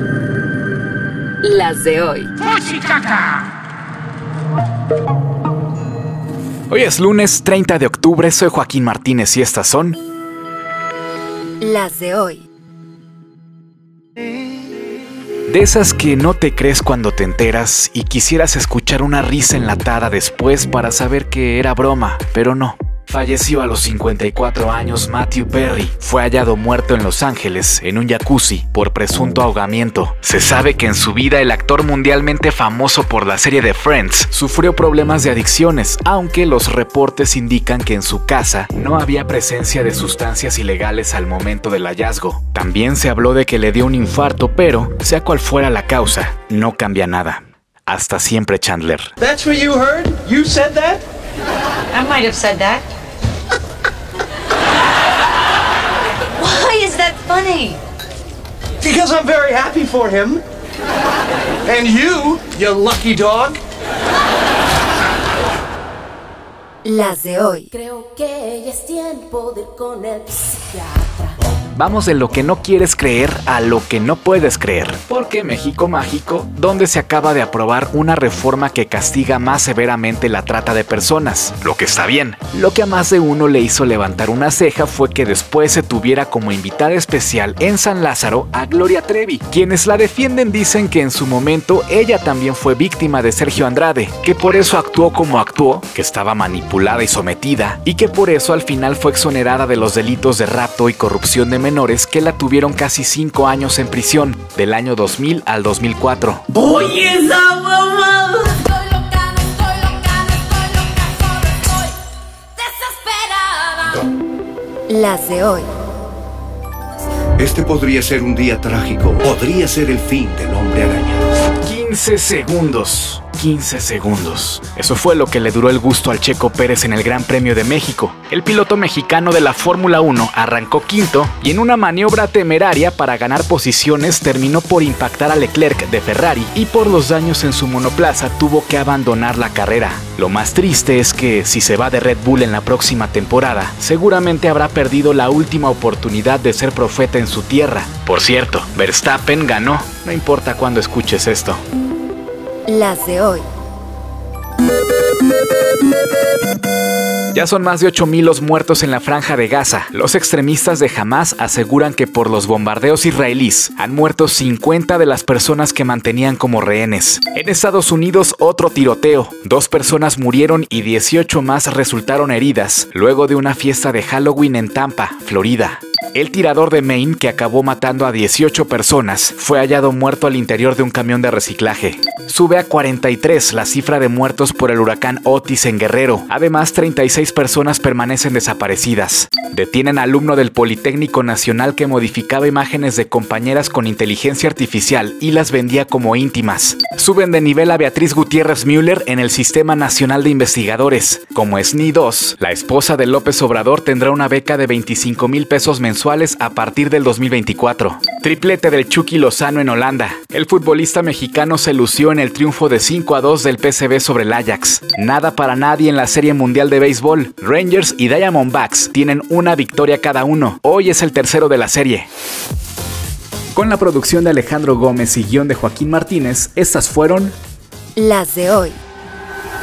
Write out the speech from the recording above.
Las de hoy. Hoy es lunes 30 de octubre, soy Joaquín Martínez y estas son Las de hoy. de esas que no te crees cuando te enteras y quisieras escuchar una risa enlatada después para saber que era broma, pero no. Falleció a los 54 años Matthew Perry. Fue hallado muerto en Los Ángeles, en un jacuzzi, por presunto ahogamiento. Se sabe que en su vida el actor mundialmente famoso por la serie de Friends sufrió problemas de adicciones, aunque los reportes indican que en su casa no había presencia de sustancias ilegales al momento del hallazgo. También se habló de que le dio un infarto, pero, sea cual fuera la causa, no cambia nada. Hasta siempre Chandler. That's what you heard? You said that? I might have said that. Funny? Because I'm very happy for him. And you, you lucky dog. Las de hoy. Creo que ya es tiempo de ir con el psiquiatra. Vamos de lo que no quieres creer a lo que no puedes creer. Porque México Mágico, donde se acaba de aprobar una reforma que castiga más severamente la trata de personas, lo que está bien. Lo que a más de uno le hizo levantar una ceja fue que después se tuviera como invitada especial en San Lázaro a Gloria Trevi. Quienes la defienden dicen que en su momento ella también fue víctima de Sergio Andrade, que por eso actuó como actuó, que estaba manipulada y sometida, y que por eso al final fue exonerada de los delitos de rapto y corrupción de menores que la tuvieron casi 5 años en prisión, del año 2000 al 2004. Estoy loca, no estoy loca, no estoy loca, solo estoy desesperada. Las de hoy. Este podría ser un día trágico. Podría ser el fin del hombre araña. 15 segundos. 15 segundos. Eso fue lo que le duró el gusto al Checo Pérez en el Gran Premio de México. El piloto mexicano de la Fórmula 1 arrancó quinto y en una maniobra temeraria para ganar posiciones terminó por impactar a Leclerc de Ferrari y por los daños en su monoplaza tuvo que abandonar la carrera. Lo más triste es que si se va de Red Bull en la próxima temporada, seguramente habrá perdido la última oportunidad de ser profeta en su tierra. Por cierto, Verstappen ganó, no importa cuándo escuches esto. Las de hoy. Ya son más de 8.000 los muertos en la franja de Gaza. Los extremistas de Hamas aseguran que por los bombardeos israelíes han muerto 50 de las personas que mantenían como rehenes. En Estados Unidos otro tiroteo. Dos personas murieron y 18 más resultaron heridas luego de una fiesta de Halloween en Tampa, Florida. El tirador de Maine, que acabó matando a 18 personas, fue hallado muerto al interior de un camión de reciclaje. Sube a 43 la cifra de muertos por el huracán Otis en Guerrero. Además, 36 personas permanecen desaparecidas. Detienen al alumno del Politécnico Nacional que modificaba imágenes de compañeras con inteligencia artificial y las vendía como íntimas. Suben de nivel a Beatriz Gutiérrez Müller en el Sistema Nacional de Investigadores. Como SNI 2, la esposa de López Obrador tendrá una beca de 25 mil pesos mensuales a partir del 2024. Triplete del Chucky Lozano en Holanda. El futbolista mexicano se lució en el triunfo de 5 a 2 del PSV sobre el Ajax. Nada para nadie en la Serie Mundial de Béisbol. Rangers y Diamondbacks tienen una victoria cada uno. Hoy es el tercero de la serie. Con la producción de Alejandro Gómez y guion de Joaquín Martínez, estas fueron Las de hoy.